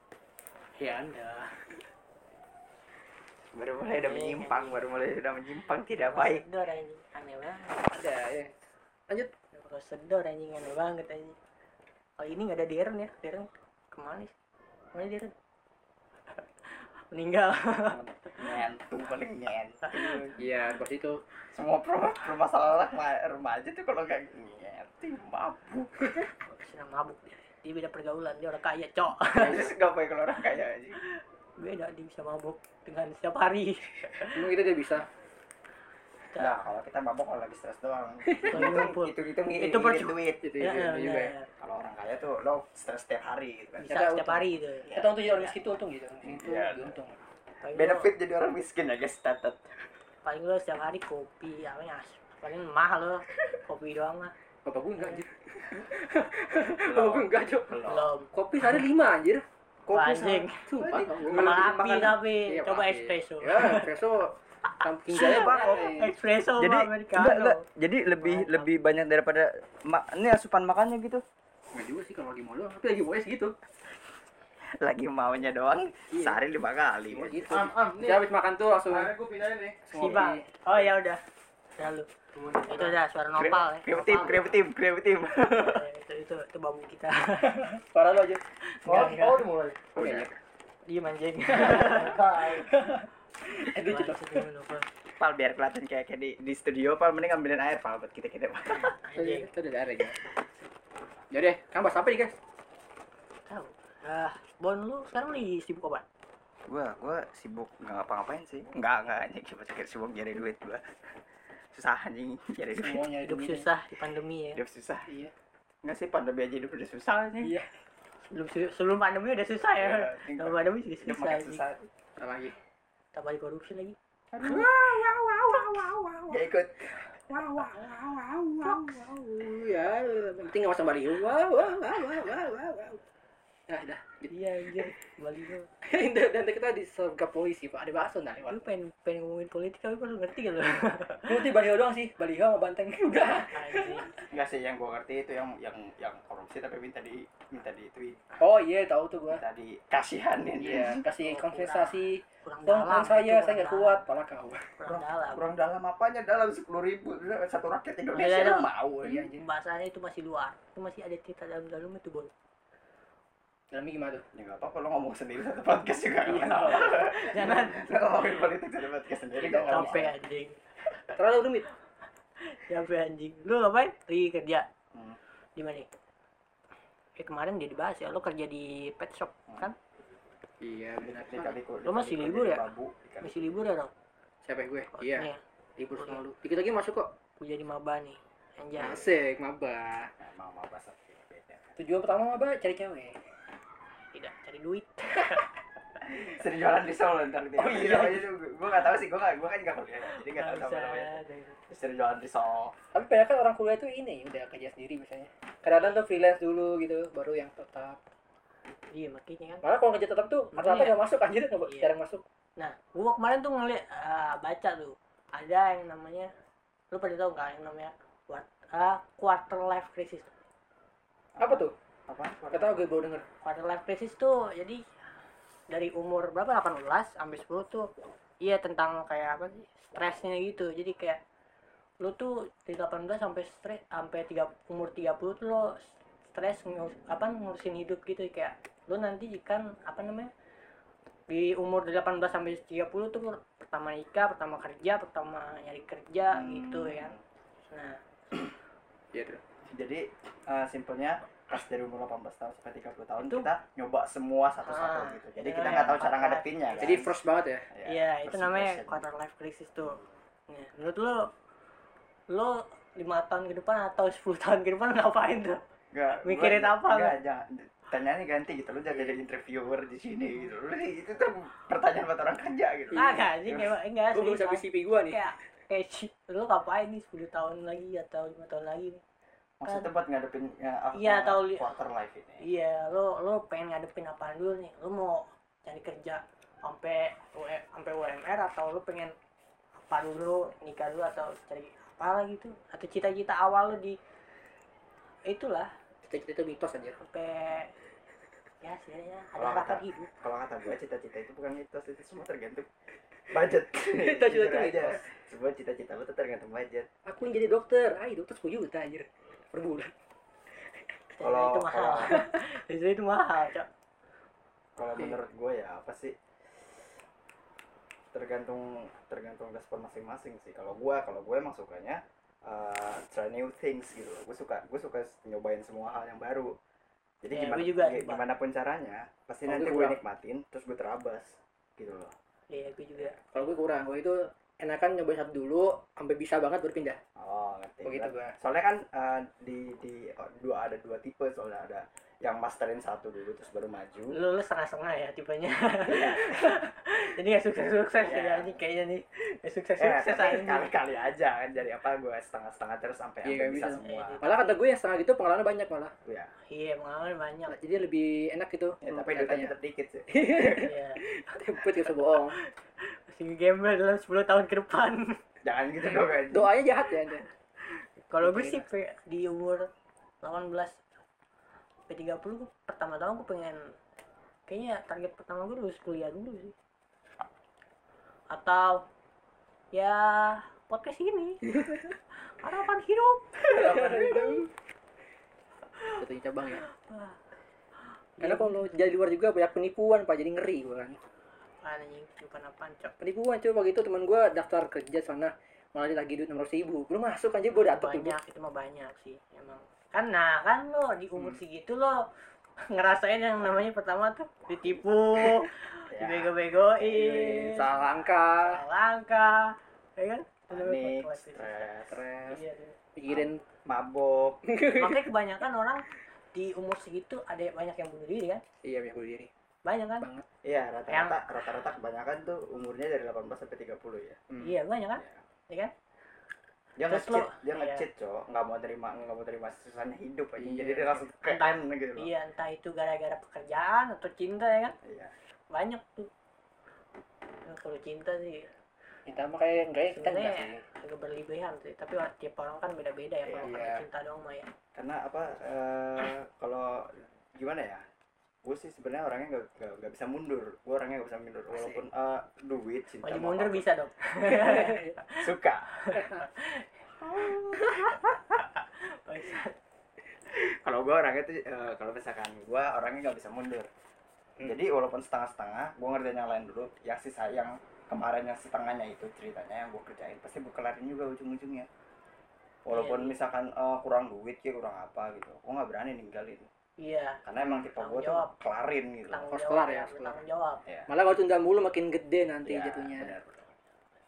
Ya anda. Baru mulai udah menyimpang, baru mulai udah menyimpang tidak baik. Sedor anjing. Aneh banget. Ada ya. Lanjut. Kalau sedor anjing aneh banget anjing. Kalau ini nggak ada Darren ya. Darren ke mana sih? Mana Darren? Meninggal. Nyentuh paling nyentuh. Iya, pas itu. Semua perma- permasalahan remaja tuh kalau kayak nyentuh mabuk. Sedang mabuk dia. Dia beda pergaulan. Dia orang kaya, cok. Terus gapai kalau orang kaya aja. Beda dia bisa mabuk dengan setiap hari. Emang kita dia bisa. Nah, kalau kita mabuk kalau lagi stres doang. Itu itu itu, Itu percu- duit. Itu Ya, itu ya, juga. ya, ya. ya. Kalau orang kaya tuh lo stres setiap hari gitu kan. Bisa setiap hari itu. Kita untung jadi orang miskin tuh untung gitu. Iya. lebih untung. Benefit jadi orang miskin ya guys, catat. lo, paling lo setiap hari kopi, apa ya? Paling mahal lo. Kopi doang lah. Bapak gue enggak anjir. Bapak gue enggak, Cok. Belum. Kopi sehari lima anjir. Kopi Anjing. Sumpah. Sama api tapi Iya, coba espresso. Ya, espresso. Samping jaya Pak. Espresso Jadi enggak, enggak. Jadi lebih lebih banyak daripada ma- ini asupan makannya gitu. Enggak juga sih kalau lagi mau doang. Tapi lagi mau segitu. Lagi maunya doang Iya. sehari lima kali. Gitu. Am, am, nih. Habis makan tuh langsung. Akhirnya gue pindahin nih. Oh ya udah. Lalu. Itu udah suara nopal ya. Kreatif tim, Nopal. kreatif tim, kreatif tim. Ya, itu itu itu bambu kita. Parah lo aja. Oh, enggak. oh udah mulai. Oh iya. Diem anjing. Eh, Nopal. Pal biar kelihatan kayak, kayak di, di studio Pal mending ngambilin air Pal buat kita kita. Anjing. Itu udah ada ya. Jadi, kan bahas apa nih guys? Tahu. Ah, Bon lu sekarang lagi sibuk apa? gua gua sibuk nggak ngapa-ngapain sih. Enggak enggak hanya cuma sekedar sibuk nyari duit gua. Susah anjing nyari duit. Semuanya Hidup susah di pandemi ya. Hidup susah. Iya. Enggak sih pandemi aja hidup udah susah anjing. Iya. Sebelum sebelum pandemi udah susah ya. Iya, Sebelum pandemi juga Hidup susah. susah. Apa lagi? Tambah di korupsi lagi. Gak ikut. ya, penting nggak usah. Wah, wah, wah, wah, wah, wah, wah. Nah, dah. Gitu. Iya anjir. Balik lu. dan, dan kita di surga polisi, Pak. Ada bakso nah lewat. Lu pengen pengen ngomongin politik tapi lu ngerti gak lu? Ngerti baliho doang sih. Baliho sama banteng udah. Anjing. Enggak sih yang gua ngerti itu yang yang yang korupsi tapi minta di minta di itu Oh iya, tahu tuh gua. minta dikasihanin. Iya, kasih kompensasi. Kurang Tolong dalam. saya, saya nggak kurang kuat. Pala kau. Kurang dalam. Kurang dalam apanya dalam sepuluh ribu satu rakyat Iya, Indonesia iya. mau Iya, ya. Bahasanya itu masih luar. Itu masih ada cerita dalam-dalam itu, Bon. Dalamnya gimana tuh? Ya nggak apa-apa lo ngomong sendiri satu podcast juga Iya. nggak masalah. Jangan Lo ngomongin politik satu podcast sendiri nggak apa-apa. sampai anjing. Terlalu rumit. Sampai anjing. Lu ngapain? Lagi kerja. Hmm. Di mana? Eh kemarin dia dibahas ya, lu kerja di pet shop kan? Iya, benar. Lo masih libur ya? Masih libur ya, dong? Siapa gue? Iya, Nih, libur sama lu. Dikit lagi masuk kok. aku jadi maba nih. Anjay. Asik, maba. Bahasa beda. Tujuan pertama maba cari cewek. Cari duit. Sering jualan di Solo ntar dia. Oh, iya. Gue nggak tahu sih, gue nggak gue kan nggak kuliah, jadi Nggak apa bisa. namanya. Sering jualan di Solo. Tapi banyak kan orang kuliah tuh ini udah kerja sendiri misalnya. Kadang-kadang tuh freelance dulu gitu, baru yang tetap. Iya makanya kan. Malah kalau kerja tetap tuh rata-rata Makanya. nggak masuk anjir nggak Iya. jarang masuk. Nah, gua kemarin tuh ngeliat ah, baca tuh ada yang namanya lu pada tahu nggak yang namanya ah, quarter life crisis. Apa tuh? Apa? Gak tau gue baru denger. Quarter life crisis tuh jadi dari umur berapa 18 sampai 10 tuh iya tentang kayak apa sih stresnya gitu. Jadi kayak lu tuh dari 18 sampai stres sampai tiga umur 30 tuh lo stres ngurus, apa ngurusin hidup gitu kayak lu nanti kan apa namanya di umur 18 sampai 30 tuh pertama nikah, pertama kerja, pertama nyari kerja Hmm. gitu ya. Nah, Iya tuh. Jadi eh, simpelnya pas dari umur 18 tahun sampai 30 tahun Itu- kita nyoba semua satu-satu Ah, gitu. Jadi itu kita nggak tahu cara ngadepinnya kan. Jadi first banget ya. iya itu first namanya impression. quarter life crisis tuh. Nah, menurut lo lo lima tahun ke depan atau 10 tahun ke depan ngapain tuh? Nggak, Mikirin gua- apa Nggak, jangan. Tanyanya ganti gitu, lu jangan jadi interviewer di sini gitu. Lu itu tuh pertanyaan buat orang kerja gitu. Ah, enggak sih, enggak enggak Gue sih. sampai CV gue nih. Kayak kayak lo ngapain nih 10 tahun lagi atau 5 tahun lagi nih? Maksudnya buat ngadepin ya, apa, tahu li- quarter life ini. Iya, lo lo pengen ngadepin apa dulu nih? Lo mau cari kerja sampai W- sampai UMR atau lo pengen apa dulu nikah dulu atau cari apa lagi tuh? Atau cita-cita awal lo di itulah Cita-cita itu mitos aja. sampai ya setidaknya ada harapan kata- hidup kalau kata gue cita-cita itu bukan mitos itu semua tergantung budget Cita-cita itu mitos. semua cita-cita tuh tergantung budget aku yang jadi dokter ayo dokter 10 juta anjir per bulan Kalau- itu mahal. itu itu mahal cok. Kalau menurut gue ya apa sih? Tergantung tergantung respon masing-masing sih. Kalau gue kalau gue emang sukanya uh, try new things gitu loh. Gue suka gue suka nyobain semua hal yang baru. Jadi Ya, gimana juga suka. gimana pun caranya pasti Kalau nanti gue nikmatin terus gue terabas gitu loh. Iya gue juga. Kalau gue kurang gue itu enakan nyobain satu dulu sampai bisa banget baru pindah. Oh ngerti begitu gue soalnya kan uh, di di oh, dua ada dua tipe soalnya. Ada yang masterin satu dulu terus baru maju. Lu lu setengah-setengah ya tipenya. Jadi gak sukses-sukses Iya. ya anjing kayaknya nih. Gak eh sukses-sukses tapi anjing kali-kali aja kan jadi apa gue setengah-setengah terus sampai Iya, sampai nggak bisa bisa. semua. Iya, malah kata gue yang setengah gitu pengalaman banyak malah. Ya iya pengalaman banyak. Jadi lebih enak gitu. Ya, tapi duitnya tetap dikit sih. iya. Gue tidak usah bohong masih gembel dalam 10 tahun ke depan. Jangan gitu dong doanya jahat ya kalau gue sih pe- di umur 18 sampai 30 gue pertama tahun gue pengen kayaknya target pertama gue lulus kuliah dulu sih. Atau ya podcast ini. Harapan hidup. Satunya cabang ya? Wah. karena kalau jadi luar juga banyak penipuan pak. Jadi ngeri gue kan. Anjing bukan apaan cok? Penipuan coba gitu. Teman gue daftar kerja sana malah dia lagi duit enam ratus ribu belum masuk aja gue dapat tuh banyak itu mah banyak sih emang. Kan nah kan lo di umur Hmm. segitu lo ngerasain yang namanya pertama tuh ditipu Ya. dibego-begoin. Salah langkah. Salah langkah ya kan? Panik, stres, stres. Iya, pikirin mabok. makanya kebanyakan orang di umur segitu ada yang banyak yang bunuh diri kan? Iya banyak bunuh diri. Banyak kan? Banget. Iya, rata-rata rata-rata kebanyakan tuh umurnya dari 18 sampai 30 ya. Hmm. iya banyak kan? Ya. Ya kan Dia Terus nge-cheat, lo- dia iya. nge-cheat, Cok. Nggak mau terima nggak mau terima susahnya hidup aja. Iya. Jadi dia langsung keren gitu loh. iya entah itu gara-gara pekerjaan atau cinta ya kan Iya. banyak tuh Nah, kalau cinta sih kita mah kayak enggak ya kita enggak sih agak berlebihan sih tapi tiap orang kan beda-beda ya kalau Iya. cinta doang mah ya Karena apa eh, kalau gimana ya? Gue sih sebenarnya orangnya nggak nggak- nggak bisa mundur. Gue orangnya nggak bisa mundur. Walaupun eh, duit cinta maju mundur apa- bisa dong. Suka. kalau gue orangnya tuh eh, kalau misalkan gue orangnya nggak bisa mundur. Hmm. jadi walaupun setengah-setengah gue ngerjain yang lain dulu. Yang sisa yang kemarin yang setengahnya itu ceritanya yang gue kerjain pasti gue kelarin juga ujung-ujungnya. Walaupun Iya, iya. misalkan eh, kurang duit ya kurang apa gitu. Gue nggak berani ninggalin iya. Karena emang tipe Tanggung gue tuh kelarin gitu. Tanggung Harus kelar ya ya, harus kelar. tanggung jawab. Ya malah kalau tunda mulu makin gede nanti Iya, jatuhnya. benar.